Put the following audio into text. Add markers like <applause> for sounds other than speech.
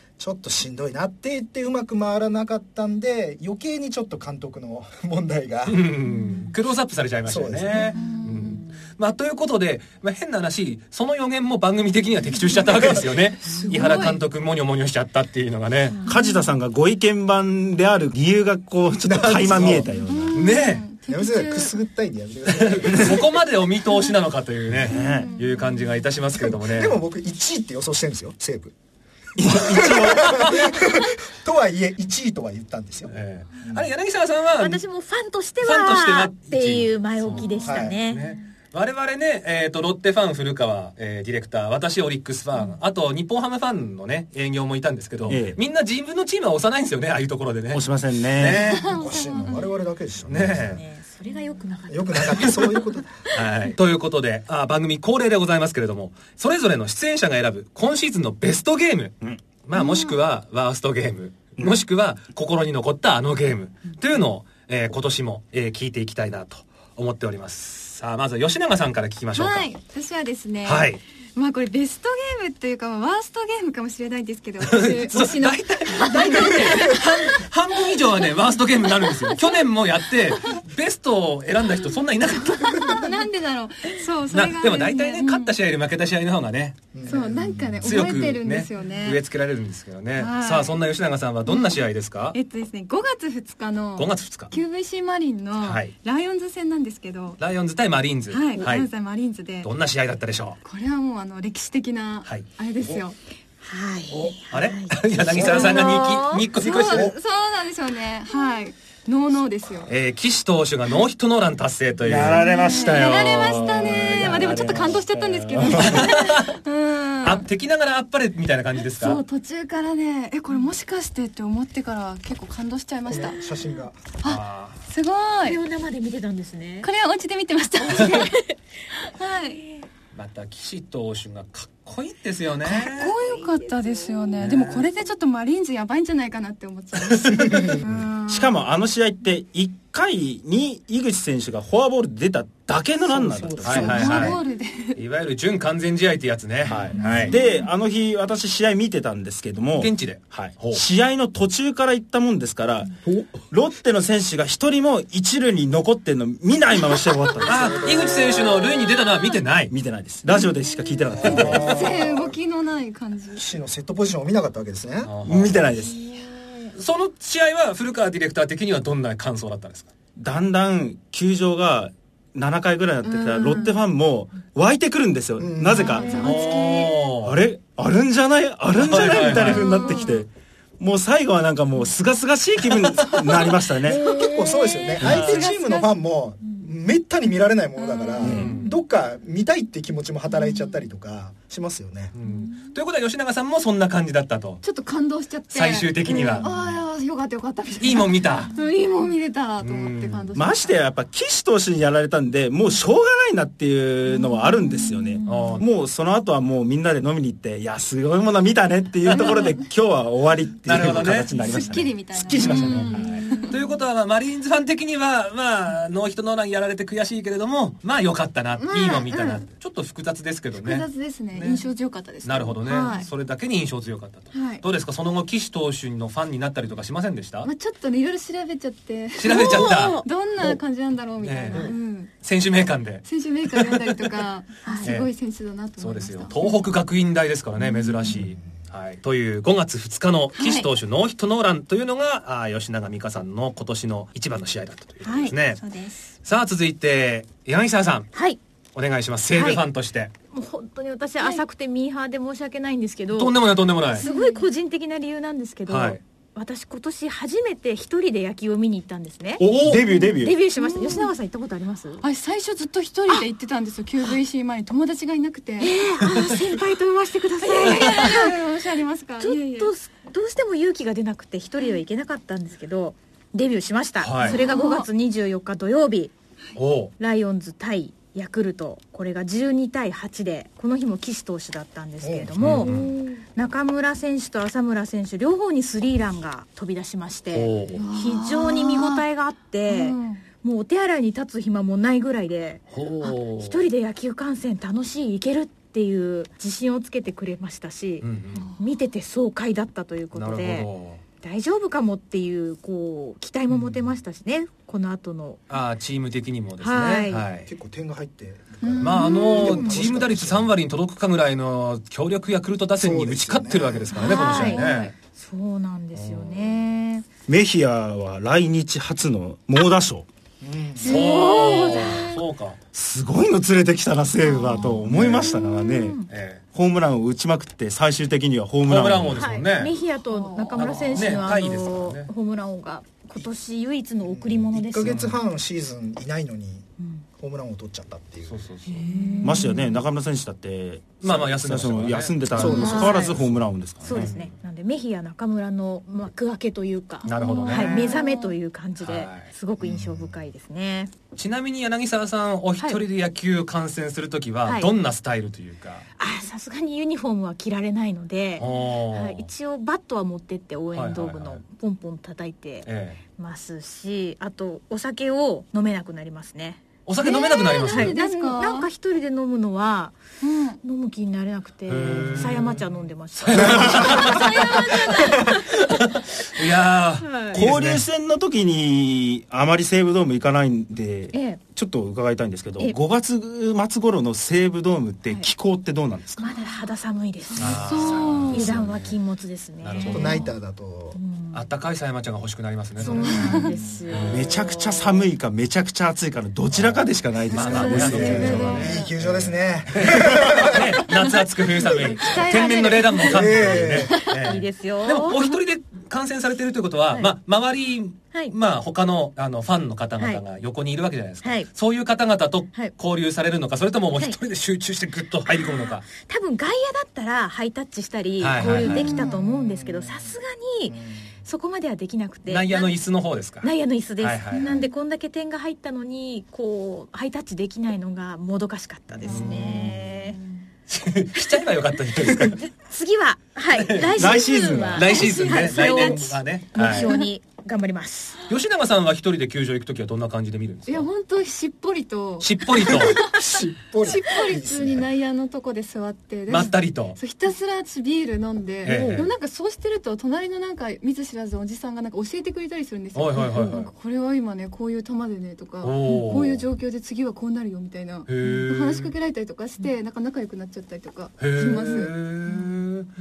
ちょっとしんどいなって言ってうまく回らなかったんで余計にちょっと監督の問 <laughs> 題がうんクローズアップされちゃいましたよねそうですうんまあ、ということで、まあ、変な話その予言も番組的には的中しちゃったわけですよ <laughs> ね井原監督もにょもにょしちゃったっていうのがね梶田さんがご意見番である理由がこうちょっと垣間見えた <laughs> ようなねやめてくださいくすぐったいんでやめてくださそいこまでお見通しなのかというねねいう感じがいたしますけれどもねでも僕1位って予想してるんですよ西武 <laughs> とはいえ1位とは言ったんですよええあれ柳沢さんは私もファンとしてファンとしてははっていう前置きでしたね。ね我々ね、えー、とロッテファン古川、えーディレクター私オリックスファン、あと日本ハムファンのね営業もいたんですけど、ええみんな自分のチームは押さないんですよねああいうところでね。押しませんねねおかしいの我々だけでしたねねえねそれが良くなかったよくなかったそういうことだはい、ということであー番組恒例でございますけれどもそれぞれの出演者が選ぶ今シーズンのベストゲーム、んまあ、もしくはワーストゲーム、もしくは心に残ったあのゲームというのを、えー今年も、えー聞いていきたいなと思っておりますさあまずは吉永さんから聞きましょうか、はい、私はですね、はいまあこれベストゲームというかまあワーストゲームかもしれないんです <laughs> けど私そう私の大体大体ね半半分以上はねワーストゲームになるんです <laughs> よ去年もやってベストを選んだ人そんないなかったなんでだろうそうそれがなでも大体ね、うん勝った試合より負けた試合の方がねそうなんかね強覚く、えねてるんですよね植え付けられるんですけどね、はいさあそんな吉永さんはどんな試合ですか、えっとですね5月2日の5月2日 QVC マリンのはいライオンズ戦なんですけど、ライオンズ対マリーンズはい、ライオンズ対マリーンズでどんな試合だったでしょこれはもうあの歴史的なはいあれですよ、はい。うあれ <laughs> 柳沢さんがあのーニッコニそッうコしてそうるなんですよねはいノーノーですよえー、岸投手がノーヒットノーラン達成というやられましたよやられましたねまあでもちょっと感動しちゃったんですけどうんあ敵ながらあっぱれみたいな感じですかそう途中からねえこれもしかしてって思ってから結構感動しちゃいました写真があすごこれいを生で見てたんですねこ。れはお家で見てましたはいーまた岸投手がかっこいいんですよねかっこよかったですよねでもこれでちょっとマリーンズやばいんじゃないかなって思っちゃいましたしかもあの試合って1回に井口選手がフォアボール出ただけのランナーだったんですよはいフォはいアボールで <laughs> いわゆる準完全試合ってやつねはいであの日私試合見てたんですけども現地ではいほう試合の途中から行ったもんですからロッテの選手が一人も一塁に残ってんの見ないまま試合終わったんですよあ井口選手の塁に出たのは見てない見てないですラジオでしか聞いてなかった <laughs> んで全然動きのない感じ騎士のセットポジションを見なかったわけですね見てないですその試合は古川ディレクター的にはどんな感想だったんですかだんだん球場が7回ぐらいになってたらロッテファンも湧いてくるんですよんなぜかざわつきあれあるんじゃないあるんじゃはいはいなはいいみたいな風になってきてもう最後はなんかもうすがすがしい気分になりましたね結構そうですよね相手チームのファンもめったに見られないものだからんどっか見たいって気持ちも働いちゃったりとかしますよねうんということは吉永さんもそんな感じだったとちょっと感動しちゃって最終的にはああよかったよかったみたいないいもん見たうんいいもん見れたらと思って感動しましてややっぱ岸投手にやられたんでもうしょうがないなっていうのはあるんですよねあもうその後はもうみんなで飲みに行っていやすごいもの見たねっていうところで今日は終わりってなるいほうどね形になりましたねすっきりみたいなすっきりしましたねはいということはまあマリーンズファン的にはまあノーヒットノーランやられて悔しいけれどもまあ良かったな、うんいいもん見たな、うんちょっと複雑ですけど複ね雑ですねね印象強かったですなるほどね、はいそれだけに印象強かったと、はいどうですかその後岸投手のファンになったりとかしませんでした、まあちょっとねいろいろ調べち <laughs> ゃって調べちゃったどんな感じなんだろうみたいな、ねえうん、選手名鑑で選手メーカー読んだり <laughs> とかあすごええい選手だなとそう思でいましたすよ東北学院大ですからね珍しい。はい、という5月2日の岸投手ノーヒットノーランというのが、あー吉永美香さんの今年の一番の試合だったということですね、そうです。さあ続いて柳沢さんはい。お願いします西武ファンとして、もう本当に私浅くてミーハーで申し訳ないんですけど、とんでもないとんでもないすごい個人的な理由なんですけど、はい私今年初めて一人で野球を見に行ったんですね。おおデビューデビューデビューしました。吉永さん行ったことあります？あ最初ずっと一人で行ってたんですよ QVC 前に友達がいなくていえー、あー先輩と言わせてください。やい <laughs> やおっしゃりますかちょっいやいやとどうしても勇気が出なくて一人では行けなかったんですけど、デビューしました。はいそれが5月24日土曜日。おおライオンズ対ヤクルトこれが12対8でこの日も岸投手だったんですけれども、中村選手と浅村選手両方にスリーランが飛び出しましてお非常に見応えがあって、うんもうお手洗いに立つ暇もないぐらいでお一人で野球観戦楽しいいけるっていう自信をつけてくれましたし、うん見てて爽快だったといううこんなるとでほど大丈夫かもっていうこう期待も持てましたしね、この後のあーチーム的にもですねはい結構点が入ってるうからんまああうのんチーム打率3割に届くかぐらいの強力ヤクルト打線に打ち勝ってるわけですからねこの試合ね、はいそうなんですよね。メヒアは来日初の猛打賞そうそうか、すごいの連れてきたな西武はと思いましたからねえホームランを打ちまくって最終的にはホームホームラランンを王ですもんね、はい、メヒアと中村選手のあのあねタイですからの、ねホームラン王が今年唯一の贈り物で1すヶよ、月半シーズンいないのにうんホホームランを取っちゃったっていうそうそうそうましてやね中村選手だってまあまあ休んでましたからね休んでたそうにでもすかかわらずホームラン王ですからねそうですねなんでメヒア中村の幕開けというかなるほどねはい、目覚めという感じではいすごく印象深いですね、ちなみに柳沢さんお一人で野球を観戦するときははいどんなスタイルというか、あさすがにユニフォームは着られないので、おーはい、一応バットは持ってって応援道具はいはいはのいポンポン叩いてえますしあとお酒を飲めなくなりますねえ、お酒飲めなくなります、えーはい、ですかなんなんか一人で飲むのはうん飲む気になれなくてー狭山茶飲んでました <laughs> いやー、いいではいすね交流戦の時にあまり西武ドーム行かないんで、ええちょっと伺いたいんですけどええ5月末頃の西武ドームってはい気候ってどうなんですか、まだ肌寒いですあーそう油断は禁物ですねなるちほょっとどナイターだとうんあったかい狭山ちゃんが欲しくなりますね。そうなんですよめちゃくちゃ寒いかめちゃくちゃ暑いかのどちらかでしかないですからねまあ西武ドームはねいい球場ですねね夏暑く冬寒 <laughs> いられる天然の冷暖も完備えいいですよでもお一人で観戦されてるということは、はいまあ周り、はいまあ他のあのファンの方々が横にいるわけじゃないですか、はいそういう方々とはい交流されるのか、それとももうは一い人で集中してグッと入り込むのか、多分外野だったらハイタッチしたりはいはいはい交流できたと思うんですけどさすがにそこまではできなくて内野の椅子の方ですか。 <laughs> 内野の椅子です、はいはいはいなんでこんだけ点が入ったのにこうハイタッチできないのがもどかしかったですねしちゃえばよかったじゃないですか。次は <laughs> はい来 <laughs> 来シシーーズズンンはは来シーズンはねい、それ来を年はね。目標い。に頑張ります、吉永さんは一人で球場行くときはどんな感じで見るんですいやか。本当しっぽりとししっぽ <laughs> りと、しっぽりっぽり普通に内野のとこで座ってでまったり <laughs> と。そうひたすら私ビール飲んで、ええでもなんかそうしてると隣のなんか見ず知らずのおじさんがなんか教えてくれたりするんですよ、はいはいはいはいなんかこれは今ねこういう球でねとかおーこういう状況で次はこうなるよみたいなへー話しかけられたりとかしてなんか仲良くなっちゃったりとかしますへー